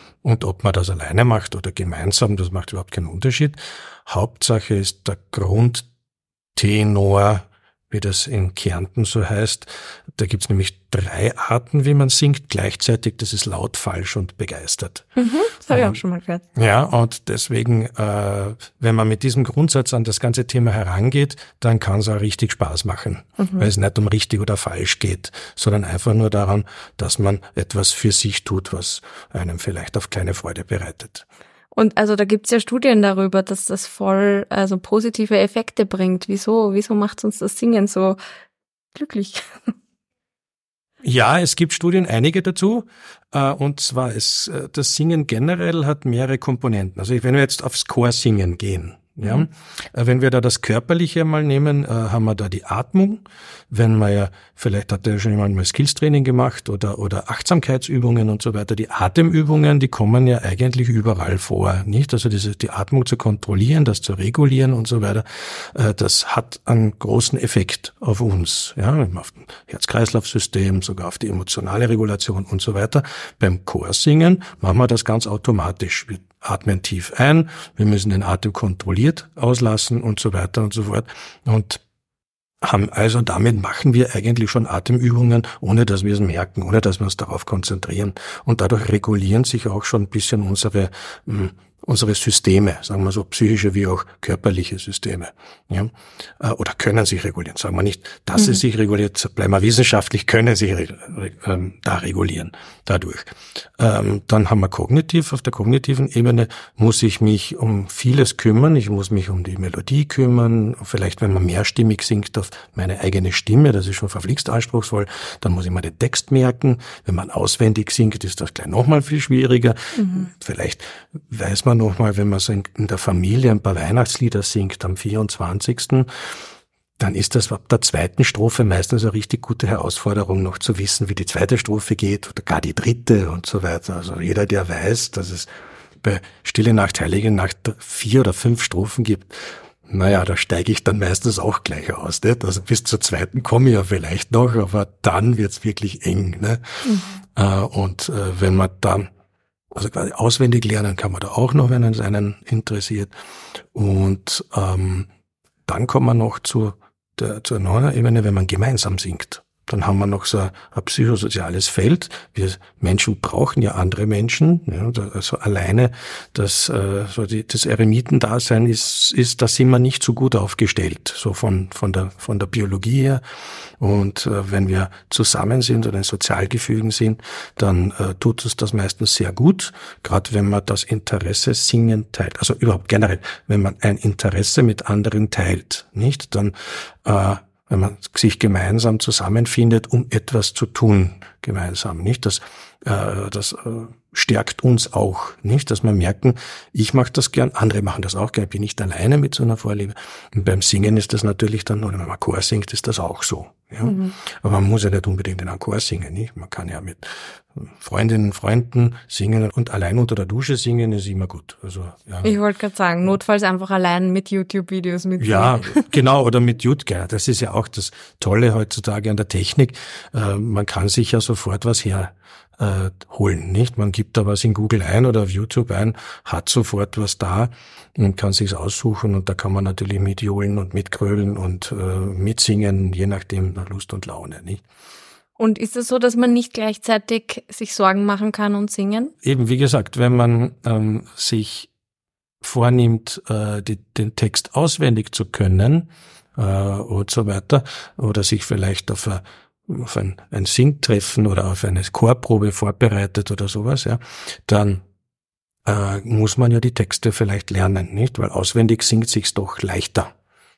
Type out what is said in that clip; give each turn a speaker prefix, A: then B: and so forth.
A: Und ob man das alleine macht oder gemeinsam, das macht überhaupt keinen Unterschied. Hauptsache ist der Grundtenor wie das in Kärnten so heißt. Da gibt's nämlich drei Arten, wie man singt gleichzeitig. Das ist laut, falsch und begeistert.
B: Mhm, das habe ich auch schon mal gehört.
A: Ja, und deswegen, äh, wenn man mit diesem Grundsatz an das ganze Thema herangeht, dann kann es auch richtig Spaß machen, mhm. weil es nicht um richtig oder falsch geht, sondern einfach nur daran, dass man etwas für sich tut, was einem vielleicht auf kleine Freude bereitet.
B: Und also da gibt's ja Studien darüber, dass das voll also positive Effekte bringt. Wieso? Wieso macht uns das Singen so glücklich?
A: Ja, es gibt Studien, einige dazu. Äh, und zwar ist äh, das Singen generell hat mehrere Komponenten. Also wenn wir jetzt aufs Chorsingen gehen, ja, mhm. Äh, wenn wir da das Körperliche mal nehmen, haben wir da die Atmung. Wenn man ja, vielleicht hat er schon jemand mal Skills-Training gemacht oder, oder Achtsamkeitsübungen und so weiter. Die Atemübungen, die kommen ja eigentlich überall vor, nicht? Also diese, die Atmung zu kontrollieren, das zu regulieren und so weiter, das hat einen großen Effekt auf uns, ja, auf das Herz-Kreislauf-System, sogar auf die emotionale Regulation und so weiter. Beim Chorsingen machen wir das ganz automatisch. Wir atmen tief ein, wir müssen den Atem kontrolliert auslassen und so weiter und so fort. Und haben also damit machen wir eigentlich schon Atemübungen, ohne dass wir es merken, ohne dass wir uns darauf konzentrieren. Und dadurch regulieren sich auch schon ein bisschen unsere hm, unsere Systeme, sagen wir so psychische wie auch körperliche Systeme, ja, äh, oder können sich regulieren. Sagen wir nicht, dass mhm. es sich reguliert, bleiben wir wissenschaftlich, können sich ähm, da regulieren dadurch. Ähm, dann haben wir kognitiv, auf der kognitiven Ebene muss ich mich um vieles kümmern. Ich muss mich um die Melodie kümmern. Vielleicht, wenn man mehrstimmig singt, auf meine eigene Stimme, das ist schon verflixt anspruchsvoll. Dann muss ich mal den Text merken. Wenn man auswendig singt, ist das gleich nochmal viel schwieriger. Mhm. Vielleicht weiß man man nochmal, wenn man so in, der Familie ein paar Weihnachtslieder singt am 24., dann ist das ab der zweiten Strophe meistens eine richtig gute Herausforderung, noch zu wissen, wie die zweite Strophe geht oder gar die dritte und so weiter. Also jeder, der weiß, dass es bei Stille Nacht, Heilige Nacht vier oder fünf Strophen gibt, naja, da steige ich dann meistens auch gleich aus. Nicht? Also bis zur zweiten komme ich ja vielleicht noch, aber dann wird's wirklich eng. Ne? Mhm. Äh, und äh, wenn man dann also quasi auswendig lernen kann man da auch noch, wenn es einen interessiert. Und ähm, dann kommt man noch zu der, zur neuen Ebene, wenn man gemeinsam singt. Dann haben wir noch so ein, psychosoziales Feld. Wir Menschen brauchen ja andere Menschen. Ja, also alleine das, äh, so die, das Eremitendasein ist, ist, da sind wir nicht so gut aufgestellt, so von, von, der, von der Biologie her. Und äh, wenn wir zusammen sind oder in Sozialgefügen sind, dann äh, tut uns das meistens sehr gut, gerade wenn man das Interesse singen teilt. Also überhaupt generell, wenn man ein Interesse mit anderen teilt, nicht? Dann äh, wenn man sich gemeinsam zusammenfindet, um etwas zu tun gemeinsam, nicht? Das, äh, das äh, stärkt uns auch, nicht? Dass wir merken, ich mache das gern, andere machen das auch gern, bin nicht alleine mit so einer Vorliebe. Und beim Singen ist das natürlich dann, oder wenn man Chor singt, ist das auch so. Ja? Mhm. Aber man muss ja nicht unbedingt in einem Chor singen, nicht? Man kann ja mit Freundinnen, Freunden singen und allein unter der Dusche singen ist immer gut. Also,
B: ja. Ich wollte gerade sagen, notfalls einfach allein mit YouTube-Videos mit.
A: Ja, genau, oder mit YouTube. Das ist ja auch das Tolle heutzutage an der Technik. Äh, man kann sich ja sofort was her äh, holen, nicht? Man gibt da was in Google ein oder auf YouTube ein, hat sofort was da und kann sich's aussuchen und da kann man natürlich mitjohlen und mitgrölen und äh, mitsingen, je nachdem nach Lust und Laune, nicht?
B: Und ist es so, dass man nicht gleichzeitig sich Sorgen machen kann und singen?
A: Eben, wie gesagt, wenn man ähm, sich vornimmt, äh, die, den Text auswendig zu können äh, und so weiter, oder sich vielleicht auf, a, auf ein, ein Singtreffen oder auf eine Chorprobe vorbereitet oder sowas, ja, dann äh, muss man ja die Texte vielleicht lernen, nicht? Weil auswendig singt sich's doch leichter.